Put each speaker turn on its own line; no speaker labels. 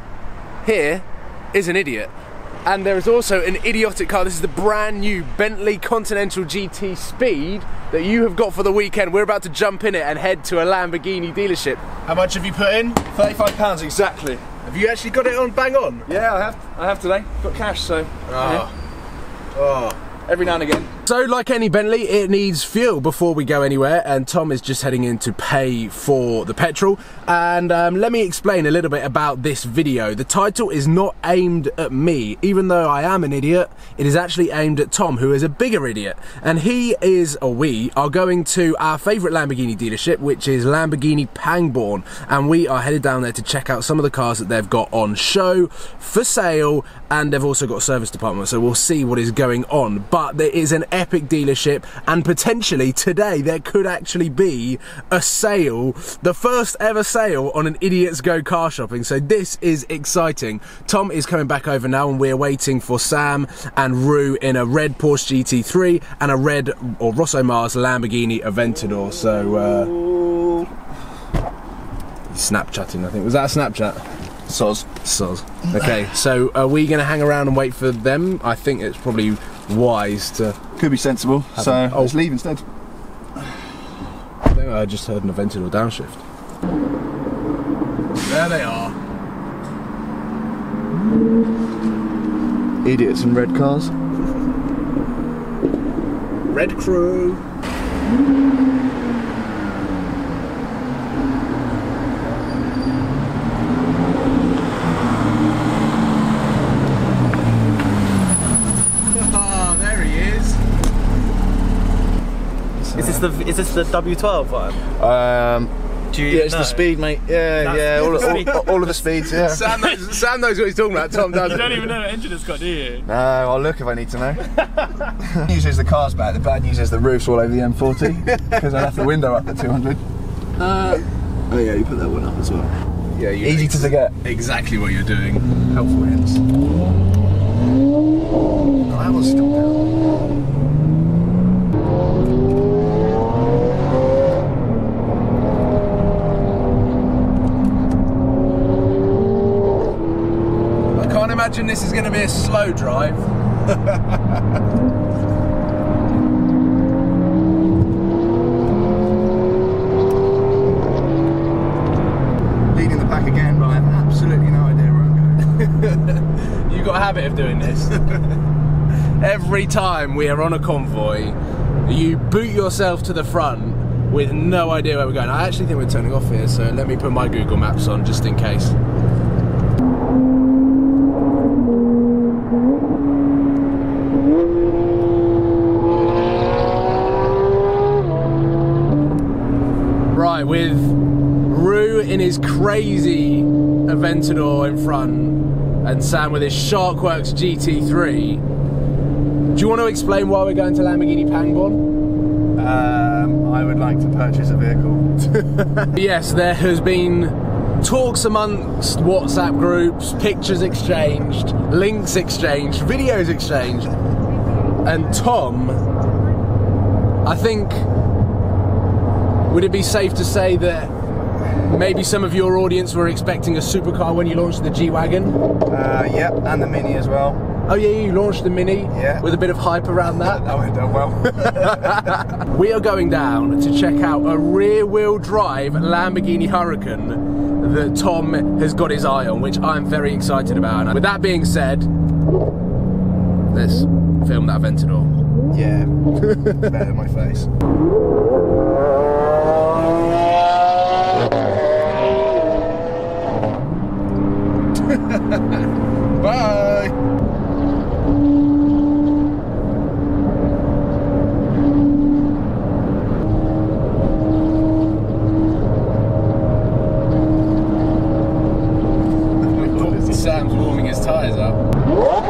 here is an idiot. And there is also an idiotic car. This is the brand new Bentley Continental GT Speed that you have got for the weekend. We're about to jump in it and head to a Lamborghini dealership.
How much have you put in?
Thirty-five pounds exactly. Have you actually got it on bang on?
Yeah, I have. I have today. Got cash, so
Oh. Oh.
every now and again.
So, like any Bentley, it needs fuel before we go anywhere, and Tom is just heading in to pay for the petrol. And um, let me explain a little bit about this video. The title is not aimed at me, even though I am an idiot. It is actually aimed at Tom, who is a bigger idiot, and he is, or we are going to our favourite Lamborghini dealership, which is Lamborghini Pangbourne, and we are headed down there to check out some of the cars that they've got on show for sale, and they've also got a service department. So we'll see what is going on. But there is an epic dealership, and potentially today there could actually be a sale, the first ever sale on an Idiots Go car shopping. So this is exciting. Tom is coming back over now, and we're waiting for Sam and Rue in a red Porsche GT3 and a red or Rosso Mars Lamborghini Aventador. So. Uh, Snapchatting, I think. Was that a Snapchat?
Soz.
Soz. Okay, so are we going to hang around and wait for them? I think it's probably wise to.
Could be sensible. so
oh.
let's leave instead.
I think I just heard an Aventador downshift. There they are.
Idiots in red cars.
Red Crew. Ah, there he is.
Is this the is this the W12 one?
Um,
Do you
yeah, it's
know?
the speed, mate. Yeah,
That's-
yeah. All,
the
all, all of the speeds. Yeah.
Sam knows, Sam knows what he's talking about. Tom doesn't.
you don't Even know what engine it's got, do you?
No, I'll look if I need to know. news is the car's back. The bad news is the roof's all over the M40 because I left the window up at 200. oh yeah, you put that one up as well.
Yeah, you
Easy to forget.
exactly what you're doing. Helpful hints.
I was still down.
Imagine this is going to be a slow drive.
Leading the pack again, but I have absolutely no idea where I'm going.
You've got a habit of doing this. Every time we are on a convoy, you boot yourself to the front with no idea where we're going. I actually think we're turning off here, so let me put my Google Maps on just in case. Right, with Rue in his crazy Aventador in front and Sam with his SharkWerks GT3. Do you want to explain why we're going to Lamborghini Pangbourne?
Um, I would like to purchase a vehicle.
Yes, there has been talks amongst WhatsApp groups, pictures exchanged, links exchanged, videos exchanged. And Tom, I think, would it be safe to say that maybe some of your audience were expecting a supercar when you launched the G Wagon?
Uh, yep, and the Mini as well.
Oh, yeah, you launched the Mini
Yeah.
with a bit of hype around that.
That went done well.
We are going down to check out a rear wheel drive Lamborghini Huracan that Tom has got his eye on, which I'm very excited about. And with that being said, let's film that Aventador.
yeah, better than my face.
Bye! Sam's warming his tyres up.